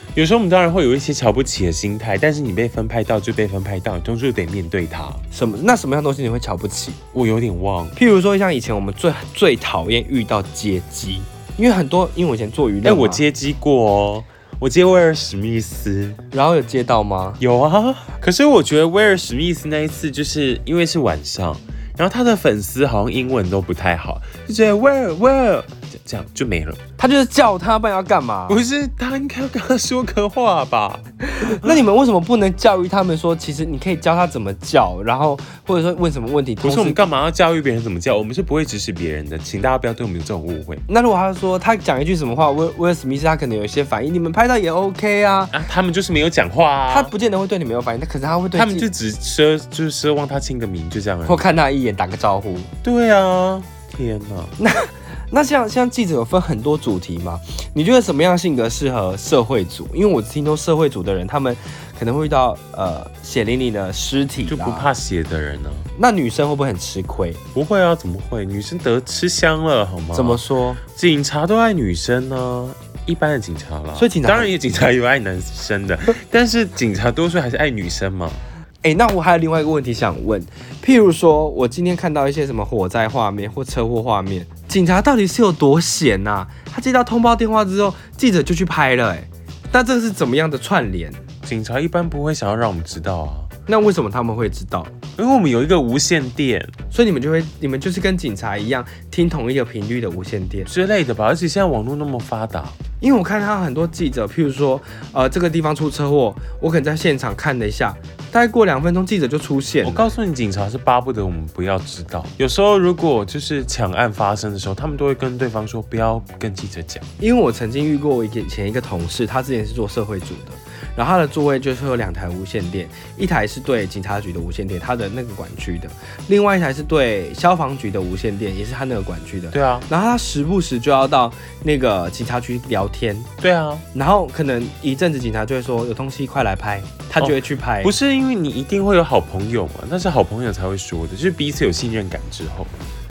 有时候我们当然会有一些瞧不起的心态，但是你被分派到就被分派到，你终究得面对它。什么？那什么样的东西你会瞧不起？我有点忘哎了，譬如说，像以前我们最最讨厌遇到接机，因为很多，因为我以前做娱哎、乐，我，接机过哦，我接威尔史密斯，然后有接到吗？有啊。可是我觉得威尔史密斯那一次，就是因为是晚上，然后他的粉丝好像英文都不太好，就觉得威尔威尔，这这样就没了。他就是叫他，不然要干嘛？不是，他应该要跟他说个话吧？那你们为什么不能教育他们说，其实你可以教他怎么叫，然后或者说问什么问题？不是，同我时们干嘛要教育别人怎么叫？我们是不会指使别人的，请大家不要对我们有这种误会那如果他说他讲一句什么话，威威尔史密斯他可能有一些反应，你们拍到也 OK 啊。啊！他们就是没有讲话啊，他不见得会对你没有反应，但可是他会对他们自己就只奢就是奢望他亲个名，就这样而或已。看他一眼，打个招呼。对啊，天哪！那像像记者有分很多主题嘛？你觉得什么样的性格适合社会组？因为我听说社会组的人，他们可能会遇到呃血淋淋的尸体，就不。怕血的人呢、那女生会不会很吃亏？不会啊，怎么会？女生得吃香了好吗？怎么？说？警察都爱女生呢、一般的警察啦，所以警察当然也警察有爱男生 的，但是警察多数还是爱女生嘛。哎、那我还有另外一个问题想问，譬如说我今天看到一些什么火灾画面或车祸画面，警察到底是有多闲呐、他接到通报电话之后，记者就去拍了、哎，那这是怎么样的串联？警察一般不会想要让我们知道啊，那为什么他们会知道？因为我们有一个无线电所以你们就会，你们就是跟警察一样，听同一个频率的无线电。之类的吧。而且现在网络那么发达，因为我看他很多记者，譬如说，呃，这个地方出车祸，我可能在现场看了一下，大概过两分钟，记者就出现我了。告诉你，警察是巴不得我们不要知道。有时候如果就是抢案发生的时候，他们都会跟对方说不要跟记者讲。因为我曾经遇过我以前一个同事，他之前是做社会组的，然后他的座位就是有两台无线电，一台是对警察局的无线电，他的那个管区的，另外一台是对消防局的无线电，也是他那个管区的。对啊，然后他时不时就要到那个警察局聊天，对啊，然后可能一阵子警察就会说有东西快来拍，他就会去拍。不是因为你一定会有好朋友嘛，那是好朋友才会说的，就是彼此有信任感之后。